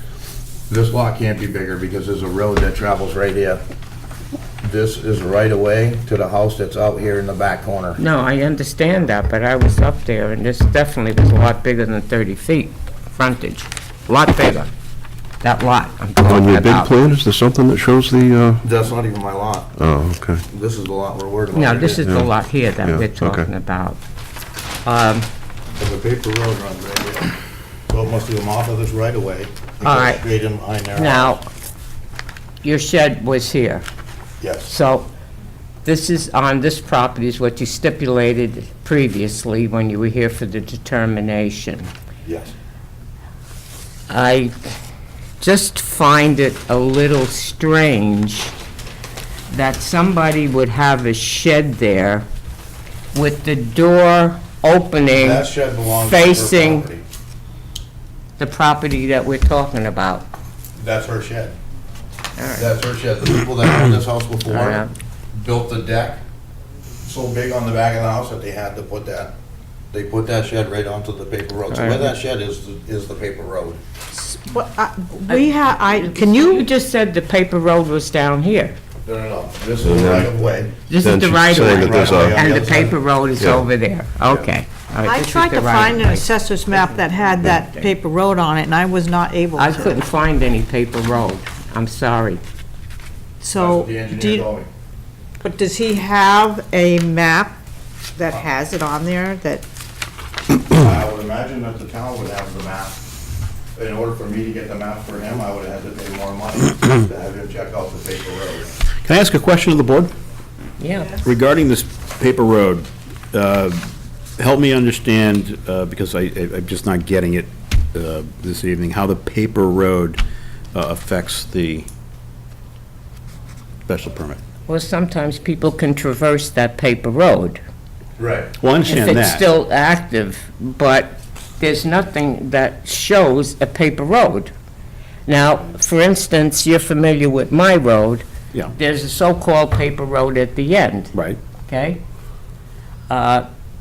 This lot can't be bigger because there's a road that travels right here. This is right away to the house that's out here in the back corner. No, I understand that, but I was up there, and this definitely was a lot bigger than 30 feet frontage. Lot bigger. That lot I'm On talking your big about. plan, is there something that shows the, uh, That's not even my lot. oh, okay. This is the lot we're working on. No, this is the Yeah. lot here that Yeah, we're okay. talking about. Um, There's a paper road runs right here. So it must be come off of this right away. It All goes right. Straight in behind there. Now, your shed was here, Yes, so this is, on this property is what you stipulated previously when you were here for the determination. yes. I just find it a little strange that somebody would have a shed there with the door opening That shed belongs to her facing- property. the property that we're talking about. That's her shed. right. That's her shed. The people that owned this house All right. before built the deck so big on the back of the house that they had to put that, they put that shed right onto the paper road. So All where right. that shed is, is the paper road. Well, I- we have, I, can You you, just said the paper road was down here. No, no, no. This is the right of way. This is Then the she's right saying of that way, there's a- and Yeah, the that's right. paper road is Yeah. over there. Okay. All right, I this is tried the to right find an of way. assessor's map that had that paper road on it, and I was not able I to. couldn't find any paper road. I'm sorry. So, That's what the do engineer you- told me. but does he have a map that has it on there that, I would imagine that the town would have the map. In order for me to get the map for him, I would have had to pay more money to have him check out the paper road. Can I ask a question of the board Yeah. regarding this paper road? Uh, Help me understand, uh, because I, I- I'm just not getting it uh, this evening, how the paper road uh, affects the special permit. Well, sometimes people can traverse that paper road. Right. Well, I if understand it's that. still active, but there's nothing that shows a paper road. Now, for instance, you're familiar with my road. Yeah, There's a so-called paper road at the end, right. okay? Uh,